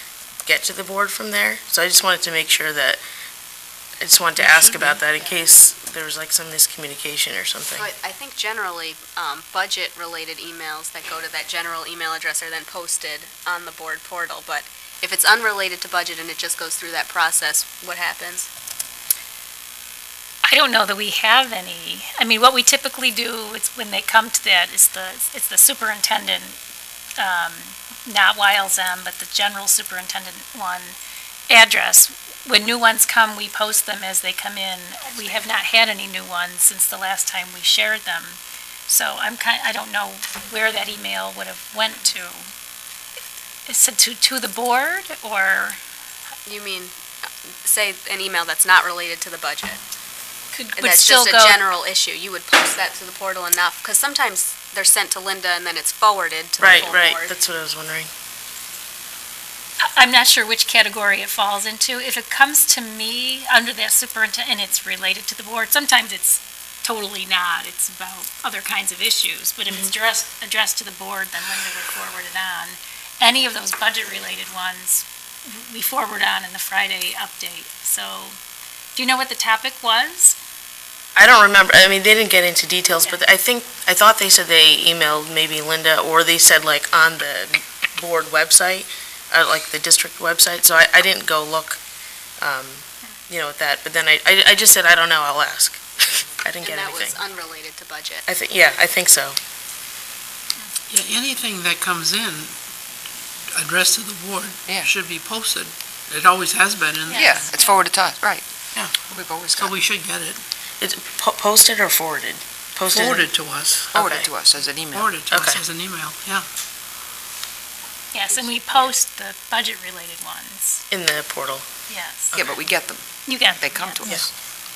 get to the board from there? So I just wanted to make sure that, I just wanted to ask about that in case there was like some miscommunication or something. But I think generally, um, budget-related emails that go to that general email address are then posted on the board portal. But if it's unrelated to budget and it just goes through that process, what happens? I don't know that we have any. I mean, what we typically do is when they come to that is the, it's the superintendent, um, not YLZM, but the general superintendent one address. When new ones come, we post them as they come in. We have not had any new ones since the last time we shared them. So I'm kind, I don't know where that email would have went to. Is it to, to the board or You mean, uh, say, an email that's not related to the budget? could, And would that's still just go? a general issue, you would post that to the portal enough, because sometimes they're sent to Linda and then it's forwarded to the Right, full board. right, that's what I was wondering. I- I'm not sure which category it falls into. If it comes to me under that superintendent, and it's related to the board, sometimes it's totally not. It's about other kinds of issues. But if it's Mm-hmm. addressed, addressed to the board, then Linda would forward it on. Any of those budget-related ones, w- we forward on in the Friday update. So, do you know what the topic was? I don't remember, I mean, they didn't get into details, but I think, I thought they said they emailed maybe Linda, or they said like on the board website, uh, like the district website, so I, I didn't go look, um, you know, at that, but then I, I, I just said, I don't know, I'll ask. I didn't get And that was anything. unrelated to budget. I think, yeah, I think so. Yeah, anything that comes in addressed to the board Yeah. should be posted. It always has been, and Yeah, it's forwarded to us, right. Yeah. We've always so got we should get it It's po- posted or forwarded? Posted. forwarded to us, forwarded okay. to us as an email. forwarded to us Okay. as an email, yeah. Yes, and we post the budget-related ones, In the portal. yes. Yeah, but we get them, You got they come to yeah. us.